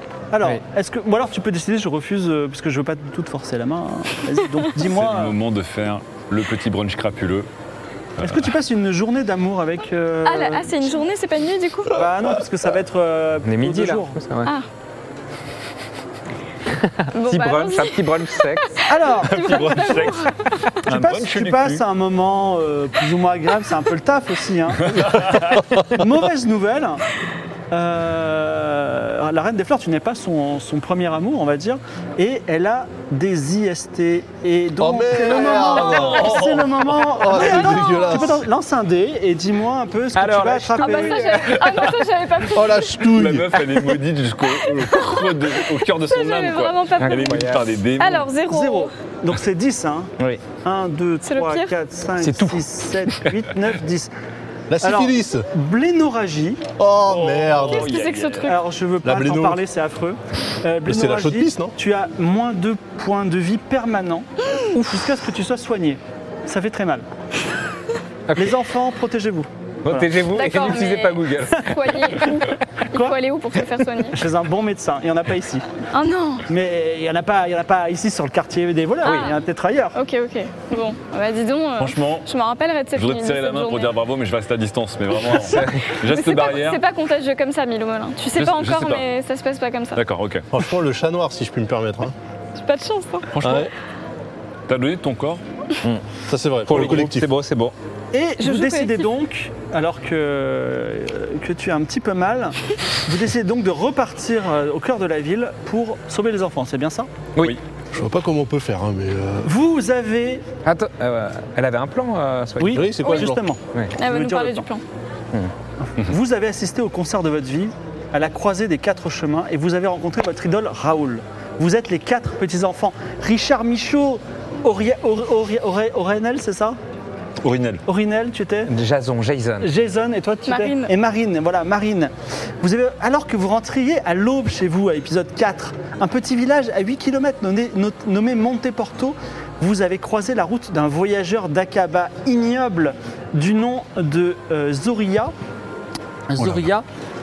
Alors, Oui. est-ce que. Ou alors tu peux décider, je refuse, euh, parce que je veux pas du tout te forcer la main. hein. Vas-y, donc C'est dis-moi, le moment de faire le petit brunch crapuleux. euh, est-ce que tu passes une journée d'amour avec. euh, Ah, là, ah, c'est une journée, c'est pas une nuit du coup Bah non, parce que ça va être. euh, On est plutôt midi deux là. jours. Ça, ouais. Ah. Bon, Petit bah, brunch, un allons-y. petit brunch sexe. Alors, Petit brunch sexe. tu Ah, Un passes, brunch tu nu passes cul. à un moment euh, plus ou moins agréable, c'est un peu le taf aussi. hein. Mauvaise nouvelle. euh, la reine des fleurs, tu n'es pas son, son premier amour, on va dire, et elle a des IST. Et donc, Oh, merde c'est le moment. Oh, oh, c'est le moment. oh, Mais c'est non, dégueulasse. tu peux t'en- lance un dé et dis-moi un peu ce que Alors, tu vas là, je te- Ah, attraper. bah ça, j'avais- ah non, ça, j'avais pas pris. Oh la La ch'touille meuf, elle est maudite jusqu'au au creux de- au cœur de son J'avais âme. quoi. Mmh. vraiment pas pris. Elle est maudite par des démons. Alors, zéro. Zéro. Donc c'est 10, hein Oui. 1, 2, C'est le 3, pire 4, 5, C'est tout. 6, 7, 8, 9, 10. La Alors- syphilis Blénorragie. Oh, Oh, merde Qu'est-ce que c'est que ce truc Alors je veux pas La t'en bléno. parler, c'est affreux. Euh, Mais c'est la chaude blénorragie, pisse, non Tu as moins 2 points de vie permanents jusqu'à ce que tu sois soigné. Ça fait très mal. Ok. Les enfants, protégez-vous. Protégez-vous et D'accord, n'utilisez mais- pas Google. Soigner où Il Quoi faut aller où pour se faire soigner Chez un bon médecin. Il n'y en a pas ici. Ah non Mais il n'y en, a pas- il y en a pas ici sur le quartier des voleurs. Oui. Oh. Il y en a peut-être ailleurs. Ok, ok. Bon, bah dis donc. euh, Franchement, Je m'en rappellerai de cette je voudrais nuit, te de serrer la cette main pour journée. dire bravo, mais je reste à distance. Mais vraiment, Mais geste c'est pas- barrière. C'est pas contagieux comme ça, Milo Molin. Tu sais Je- pas je encore, sais pas. mais ça se passe pas comme ça. D'accord, ok. Franchement, le chat noir, si je puis me permettre. hein. J'ai pas de chance, hein. Franchement, t'as donné de ton corps. Ça, c'est vrai, pour, le groupe, collectif. C'est beau, c'est beau. Et Je vous joue décidez collectif. donc, alors que, euh, que tu as un petit peu mal, vous décidez donc de repartir euh, au cœur de la ville pour sauver les enfants, c'est bien ça Je vois pas comment on peut faire, hein, mais. euh, Vous avez... Attends, euh, elle avait un plan, euh, Swag Oui, Oui, c'est quoi le plan justement. Elle veux va Ah nous dire parler le du plan. Vous avez assisté au concert de votre vie, à la croisée des quatre chemins, et vous avez rencontré votre idole Raoul. Vous êtes les quatre petits-enfants. Richard Michaud, Auria- Aur- Aur- Aur- Aurinel, c'est ça Orinel. Aurinel, tu étais Jason, Jason. Jason et toi tu t'es- Marine. et Marine voilà Marine vous avez alors que vous rentriez à l'aube chez vous à épisode 4 un petit village à 8 km nommé, no- nommé Monteporto vous avez croisé la route d'un voyageur d'Akaba ignoble du nom de euh, Zoria Zoria